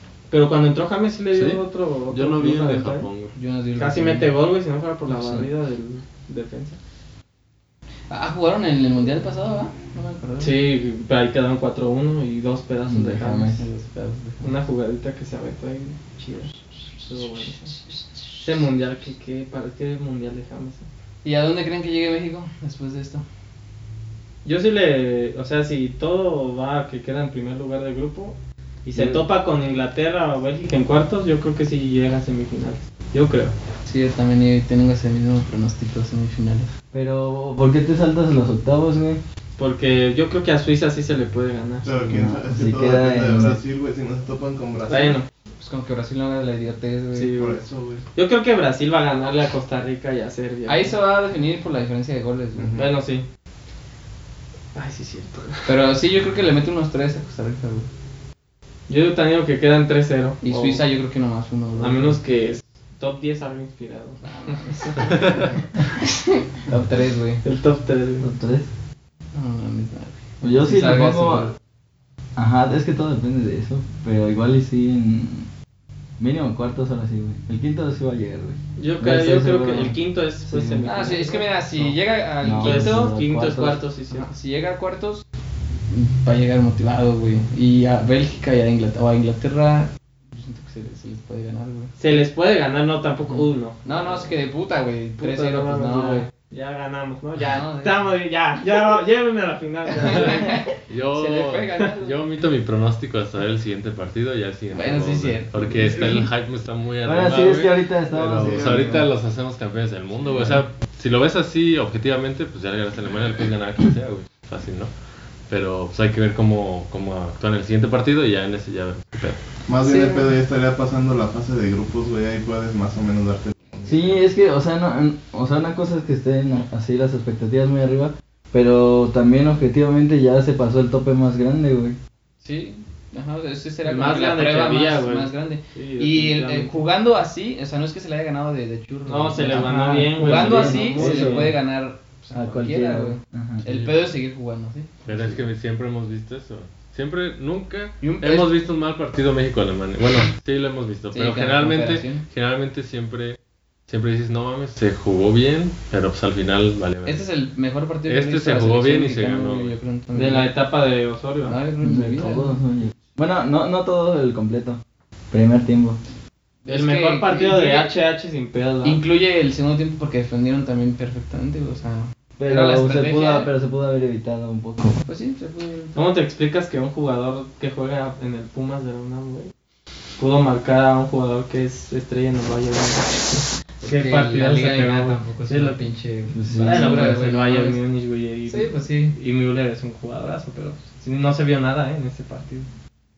Pero cuando entró James sí le dio ¿Sí? otro, otro. Yo no vi plus a el de la Japón, güey. Yo no sé. Casi mete gol, güey, si no fuera por la Sí. barrida del defensa. Ah, jugaron en el mundial pasado, ¿verdad? No me acuerdo. Sí, pero ahí quedaron 4-1 y dos Mm, pedazos de De James. James. Una jugadita que se aventó ahí. Chido. Estuvo bueno. Ese mundial, que, que parece que es mundial de James. ¿eh? ¿Y a dónde creen que llegue México después de esto? Yo sí le. O sea, si todo va a que queda en primer lugar del grupo y se Yo- topa con Inglaterra o Bélgica en cuartos, yo creo que sí llega a semifinales. Yo creo. Sí, yo también tengo ese mismo pronóstico semifinales. Pero, ¿por qué te saltas los octavos, güey? Porque yo creo que a Suiza sí se le puede ganar. Pero quién No, sabe, es que sí todo queda depende en- de Brasil, güey. Si no se topan con Brasil. Bueno, Pues con que Brasil no haga la idiotez, güey. sí, Por güey. eso, güey. Yo creo que Brasil va a ganarle a Costa Rica y a Serbia. Ahí se va a definir por la diferencia de goles, güey. Bueno, sí. Ay, sí, es cierto. Pero sí, yo creo que le mete unos 3 a Costa Rica, güey. Yo también creo que quedan 3-0. Y O- Suiza yo creo que nomás uno, güey. A menos que es top 10 algo inspirado. Top 3, güey. El top 3. ¿Los tres? No, no, no. Pues Yo Sí sí le salga pongo. eso, Ajá, es que todo depende de eso. Pero igual y sí en. Mínimo en cuartos ahora sí, güey. El quinto sí va a llegar, güey. Yo, No creo, estoy yo creo seguro. que el quinto es pues, Sí. semifinal. Ah, sí, es que mira, si llega al No, quinto, sí, Quinto es cuartos. cuarto, sí, sí. Ajá, Si llega a cuartos, va a llegar motivado, güey. Y a Bélgica y a Inglaterra, o a Inglaterra, yo siento que se, les- se les puede ganar, güey. Se les puede ganar, no, tampoco uno. No, no, es que de puta, güey. 3-0, Puta, pues no mames, no, ya, güey. Ya ganamos, ¿no? Ya, No, estamos, ya, ya, llévenme a la final. ya. Yo, Se le fue ganando. yo omito mi pronóstico hasta ver el siguiente partido y al siguiente. Bueno, sí, juego, güey, cierto. Porque está el hype está muy Bueno, arriba. sí, es güey, que ahorita estamos- pero, sí, pues, güey. ahorita los hacemos campeones del mundo, güey. O sea, si lo ves así objetivamente, pues ya le ganas a Alemania, le puedes ganar a quien sea, güey. Fácil, ¿no? Pero pues hay que ver cómo, cómo actúan en el siguiente partido y ya en ese ya vemos qué pedo. Más Sí, bien el güey. pedo ya estaría pasando la fase de grupos, güey. Ahí puedes más o menos darte. Sí, es que, o sea, no, en- o sea, una cosa es que estén así las expectativas muy arriba. Pero también objetivamente ya se pasó el tope más grande, güey. Sí, ajá, ese será El como más que la grande que prueba había, más, güey. más grande. Sí, y el- eh, el definitivamente. jugando así, o sea, no es que se le haya ganado de, de churro. No, se le Ajá, ganó bien, güey. Jugando Bien, así, ¿no? se Sí. le puede ganar pues, A cualquiera, güey. Ajá. El pedo es seguir jugando, ¿sí? Pero es que siempre hemos visto eso. Siempre, nunca Y un- hemos es- visto un mal partido México-Alemania. Bueno, sí lo hemos visto, Sí, pero claro, generalmente, cooperación. generalmente siempre, siempre dices, no mames, se jugó bien, pero pues al final vale. verga". Este es el mejor partido Este he visto se de la jugó selección bien y se mexicana, ganó, güey, güey. Yo creo en toda mi De la vida. etapa de Osorio. No, Ah, yo creo en mi De vida. todos, oye. Bueno, no, no todo el completo. Primer tiempo. el Es que mejor partido de incluye- HH sin pedo. Incluye el segundo tiempo porque defendieron también perfectamente, güey, o sea. era Pero la se, estrategia, pudo, ¿eh? pero se pudo haber evitado un poco. Pues sí, se pudo. ir. ¿Cómo te explicas que un jugador que juega en el Pumas de la UNAM, güey, pudo marcar a un jugador que es estrella en el Bayern? güey? ¿Qué partido se pegó, güey? Sí, la pinche. Pues sí. Bueno, pero es el güey, Bayern no, Múnich, güey, y- Sí, pues sí. Y Müller es un jugadorazo, pero sí, no se vio nada eh, en ese partido.